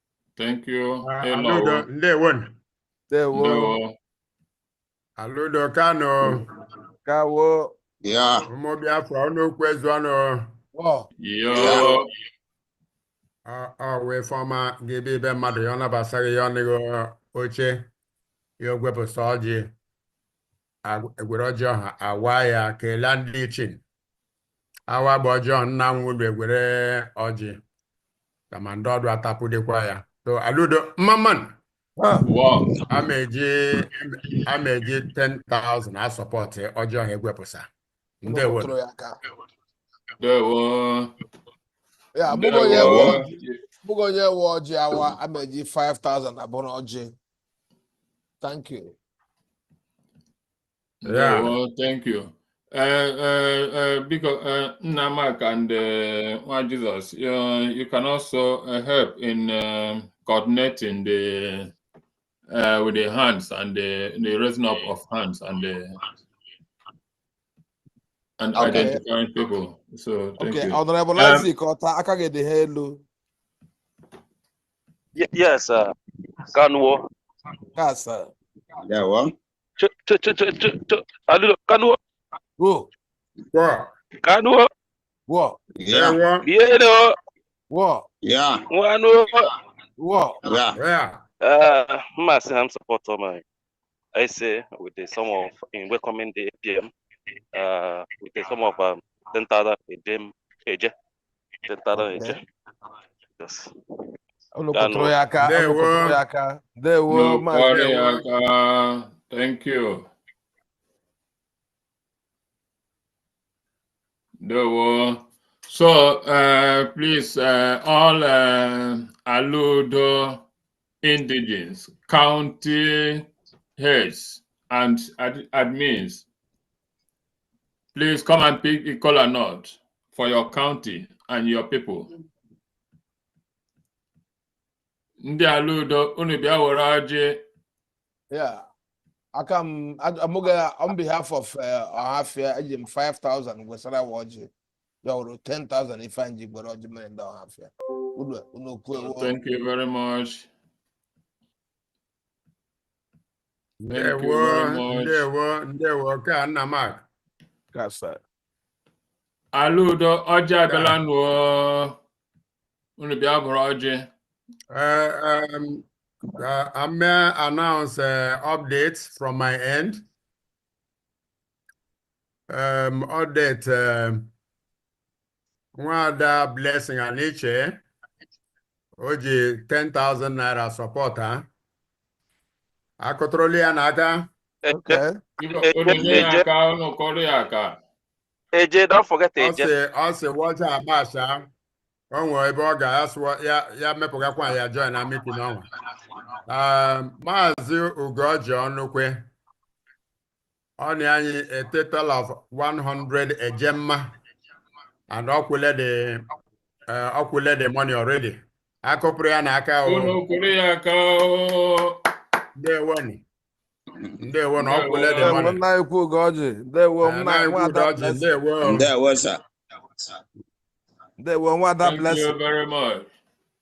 Thank you. Ah, Hello. alụdo ndewo nụ. Ndewo. Hello. alụdo kanụ Kawo. Yeah. ụmụ biafra ọnụokwu ezu anụ Yo. Ọ- ọ wee fọma ga-ebe ibe mmadụ ya ọ nabasaghị ya ọnụghị oche ya ogwepụsa ọjị Agw- egwere e ọjị ọha awa ya kelee ndị ichin awa gba ọjị ọha nna nwụlụ egwere ọjị kama ndị ọdụ atapụdekwa ya so alụdo mmamanụ Ha. Wow. a ma-eji a ma-eji 10,000 asọpọtụ ọjọọ ha egwepụsa ndewo Tụrụ ya aka. Ndewo. Ya, bụgo onye nwe Ndewo. ọjị- bụgo onye nwe ọjị awa amaji 5,000 abụrụ ọjị. Thank you. Yeah. Ndewo. Thank you. Uh, uh, uh, because uh, Namak and uh, Nwa Jesus, uh, you can also uh, help in um coordinating the uh, with the hands and the, the raising up of hands and the and Okay. identifying people. So thank Okay, you. Honorable Um, Isaac, ọta aka gị dị ha elu. Ye- Yes, uh, Kanwo. Kasa. Ndewo. Ch- ch- ch- ch- ch- ch- a little- Kanwo, Wo, Gwọ, Kanwo, wo, Yeah. ndewo, Yelo, wo, Yeah. Wano, wo. Yeah. yeah. uh, Massey, I'm supporter, my. I say, with the sum of, in welcoming the APM, uh, with the sum of, um, ten thousand, a dem, a je, ten thousand, a je. Yes. Unu Daalụ. kụtụrụ ya aka, unu Ndewo. kụtụrụ ya aka. Ndewo, No uh, maazị. worry, Ndewo. Aka. Thank you. Ndewo. So, uh, please, uh, all uh, Aludo indigens, county heads, and ad- admins, please come and pick a color note for your county and your people. Ndị Aludo, unu bịa were ọjị Yeah. Aka m, amụga, on behalf of uh, Ọhafịa, eji m 5,000 gwesara wa ọjị. Ya wụrụ 10,000 ife anyị ji gbere ọjị mere ndị Ọhafịa. Unu, unu kwuo. ewo. Thank you very much. Thank you Ndewo, very much. ndewo, ndewo, ka nna Mark. Kasa. Aludo ọjị abịala nụọ unu bịa bụrụ ọjị. Uh, um, uh, I may announce uh, updates from my end. Um, update, um, Nwada Blessing Aniche, Oji, 10,000 naira supporter. Akọtọrọla ya n'aka. Okay. Unu nye ya aka unu kụrụ ya aka. A je, don't forget Ọ a sị je. ọ sị wọcha agbasa o nwere ebe ọ ga-asụ ya ya mepụgakwa ya join na mitin ọnwa Um, maazị ugoji ọnụkwe ọnị anyị a total of 100 ejemma and ọkwụle the eh, ọkwụle the money already akụpụrụ ya n'aka o Unu kụrụ ya aka oo. ndewonu ndewonu ọkwụle the Ndewo, money Ndewo, nna anyị kwuo gị ọjị. Ndewo, Eh, nna na anyị ikwu nwaada ugoji Blessing. ndewo Ndewo, sir. Ndewo, nwaada Thank you Blessing. very much.